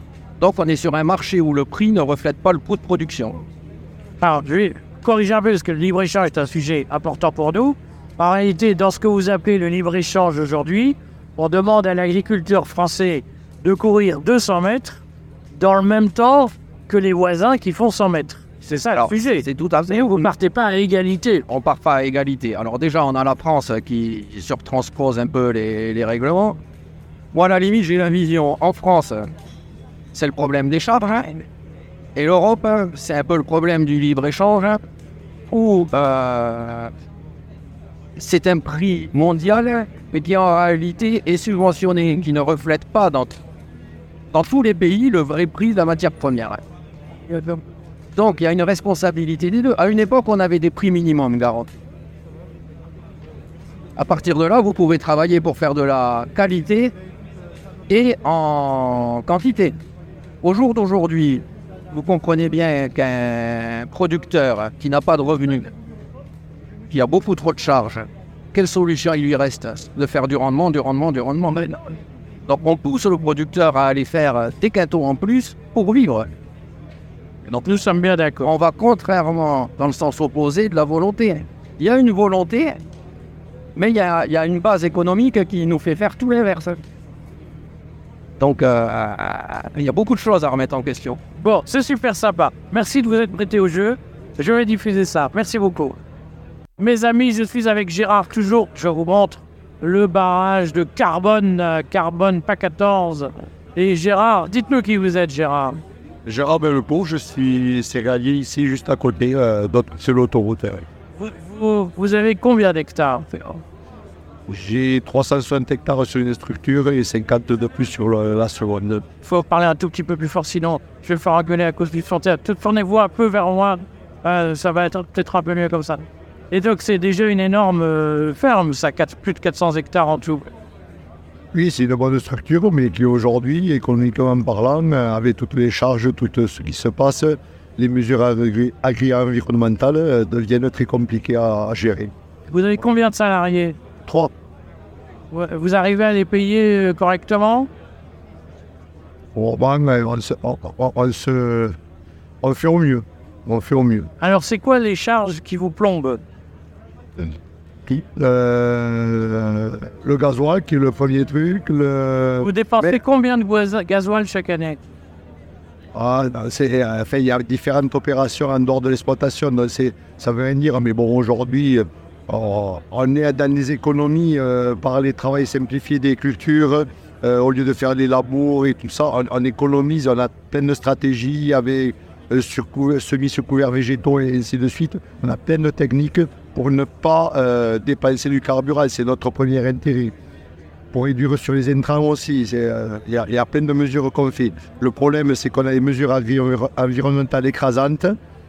Donc on est sur un marché où le prix ne reflète pas le coût de production. Alors, je vais corriger un peu parce que le libre-échange est un sujet important pour nous. En réalité, dans ce que vous appelez le libre-échange aujourd'hui, on demande à l'agriculteur français de courir 200 mètres. Dans le même temps, que les voisins qui font 100 mètres. C'est ça Alors, le sujet. C'est tout à fait. Vous ne partez pas à égalité. on part pas à égalité. Alors déjà, on a la France qui surtranspose un peu les, les règlements. Moi, à la limite, j'ai la vision. En France, c'est le problème des charbres. hein. Et l'Europe, c'est un peu le problème du libre-échange. hein, Où euh, c'est un prix mondial, mais qui en réalité est subventionné, qui ne reflète pas dans, tous les pays le vrai prix de la matière première. Donc il y a une responsabilité des deux. À une époque, on avait des prix minimums garantis. À partir de là, vous pouvez travailler pour faire de la qualité et en quantité. Au jour d'aujourd'hui, vous comprenez bien qu'un producteur qui n'a pas de revenus, qui a beaucoup trop de charges, quelle solution il lui reste De faire du rendement, du rendement, du rendement. Donc on pousse le producteur à aller faire des quintaux en plus pour vivre. Donc nous sommes bien d'accord. On va contrairement dans le sens opposé de la volonté. Il y a une volonté, mais il y a, il y une base économique qui nous fait faire tout l'inverse. Donc euh, il y a beaucoup de choses à remettre en question. Bon, c'est super sympa. Merci de vous être prêté au jeu. Je vais diffuser ça. Merci beaucoup. Mes amis, je suis avec Gérard toujours. Je vous montre le barrage de carbone, euh, carbone pas 14. Et Gérard, dites-nous qui vous êtes, Gérard. Gérard Bellepot, je suis céréalier ici, juste à côté, euh, d'autre- sur l'autoroute. ouais. Vous, vous- vous avez combien d'hectares J'ai 360 hectares sur une structure et 50 de plus sur le- la seconde. Il faut parler un tout petit peu plus fort, sinon je vais me faire engueuler à cause du son. Tournez-vous un peu vers moi. Euh, ça va être peut-être un peu mieux comme ça. Et donc, c'est déjà une énorme euh, ferme, ça, plus de 400 hectares en tout. Oui, c'est une bonne structure, mais qui aujourd'hui, économiquement parlant, avec toutes les charges, tout ce qui se passe, les mesures agri- agri-environnementales euh, deviennent très compliquées à, à gérer. Vous avez combien de salariés? Trois. Vous arrivez à les payer euh, correctement? Bon, ben, on, se, on- on- on se- on fait au mieux. On fait au mieux. Alors, c'est quoi les charges qui vous plombent? Qui Euh, le gasoil, qui est le premier truc. Le... Vous dépensez mais- combien de gasoil chaque année Ah, c'est, euh, enfin, il y a différentes opérations en dehors de l'exploitation, c'est, ça veut rien dire, mais bon, aujourd'hui, euh, on est dans les économies euh, par les travaux simplifiés des cultures, euh, au lieu de faire des labours et tout ça, on, on économise, on a plein de stratégies avec euh, sur cou- semis sur couverts végétaux et ainsi de suite. On a plein de techniques pour ne pas euh, dépenser du carburant, c'est notre premier intérêt pour réduire sur les intrants aussi. euh, Il y, a- plein de mesures qu'on fait. Le problème, c'est qu'on a des mesures enviro- environnementales écrasantes